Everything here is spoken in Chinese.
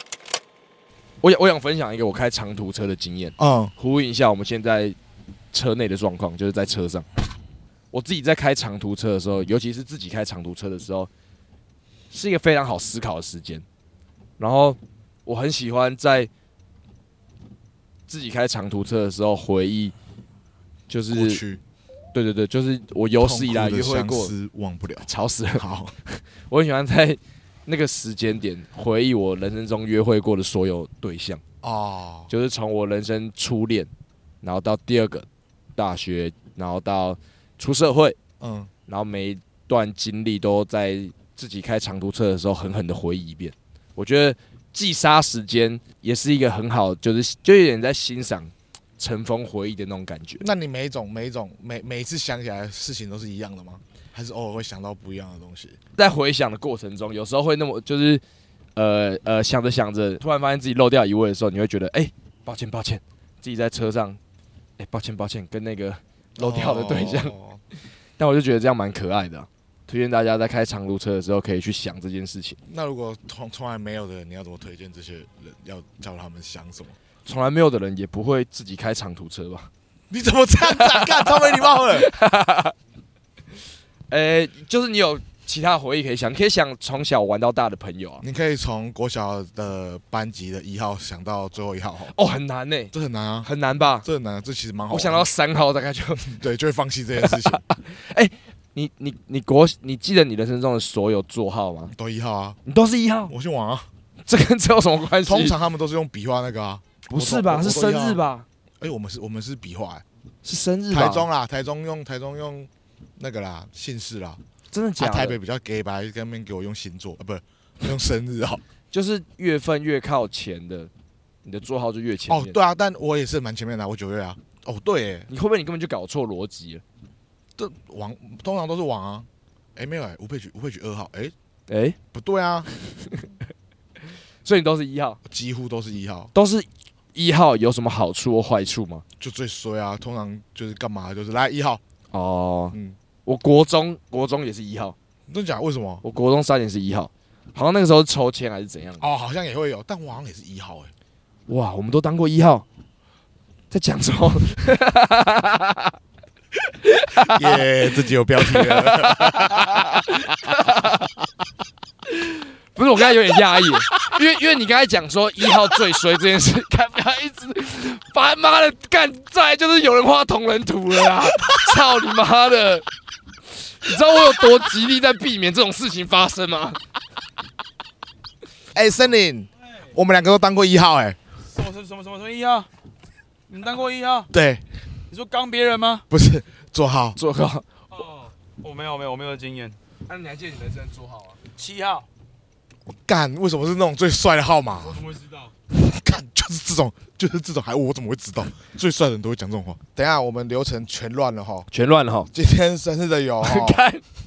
我想我想分享一个我开长途车的经验。嗯呼应一下我们现在车内的状况，就是在车上。我自己在开长途车的时候，尤其是自己开长途车的时候，是一个非常好思考的时间。然后我很喜欢在自己开长途车的时候回忆，就过是去对对对，就是我有史以来痛苦约的会过相思忘不了。吵死了。好， 我很喜欢在那个时间点回忆我人生中约会过的所有对象。哦，就是从我人生初恋，然后到第二个大学，然后到出社会，嗯，然后每一段经历都在自己开长途车的时候狠狠的回忆一遍。我觉得既杀时间，也是一个很好，就是就有点在欣赏尘封回忆的那种感觉。那你每一种、每一种、每每一次想起来的事情都是一样的吗？还是偶尔会想到不一样的东西？在回想的过程中，有时候会那么就是呃呃想着想着，突然发现自己漏掉一位的时候，你会觉得哎、抱歉抱歉，自己在车上，哎、抱歉抱歉，跟那个漏掉的对象。哦但我就觉得这样蛮可爱的啊、推荐大家在开长途车的时候可以去想这件事情。那如果从从来没有的人，你要怎么推荐这些人？要叫他们想什么？从来没有的人也不会自己开长途车吧？你怎么这样子、 啊？干，超没礼貌的。诶、就是你有其他回忆可以想，你可以想从小玩到大的朋友啊。你可以从国小的班级的一号想到最后一号，哦，很难呢、这很难啊，很难吧？这很难、啊，这其实蛮好玩的。我想到三号大概就 对，就会放弃这件事情。 你你你国你记得你人生中的所有座号吗？都一号啊，你都是一号，我姓王啊。 这跟这有什么关系？通常他们都是用笔画那个啊。不是吧？我是都生日？我都一号啊吧？哎、我们是，我们是笔画、欸。是生日吧？啊台中啊啦，台中用台中用那个啦，姓氏啦。真的假啊，的？台北比较 gay 吧，跟那边给我用星座啊，不是用生日啊。就是月份越靠前的，你的座号就越 前哦面。，对啊，但我也是蛮前面的啊、我九月啊。哦，对耶，你会不会你根本就搞错逻辑了？这王通常都是王啊。哎、没有哎、吴佩举，吴佩举二号，哎、哎、不对啊，所以你都是一号，几乎都是一号，都是一号，有什么好处或坏处吗？就最衰啊。通常就是干嘛，就是来一号，哦，嗯，我国中国中也是一号，真假？为什么？我国中三年是一号，好像那个时候是抽签还是怎样？哦，好像也会有，但我好像也是一号哎、哇，我们都当过一号，在讲什么？ 耶，自己有标题了。 不是，我刚才有点压抑，因为因为你刚才讲说一号最衰这件事，干不要一直他妈的干，再来就是有人画同人图了啦！操你妈的！你知道我有多极力在避免这种事情发生吗？ 哎、森林，我们两个都当过一号哎、什么什么什么什么什么一号？你们当过一号？对，你说刚别人吗？不是做号，做号，哦，我没有没有我没有经验。那、你还记得你人生做号啊？七号，干，为什么是那种最帅的号码？怎么会知道？ 干，就是这种，就是这种，还我怎么会知道？最帅的人都会讲这种话。等一下，我们流程全乱了哈。全乱了哈！哦今天生日的 有，齁看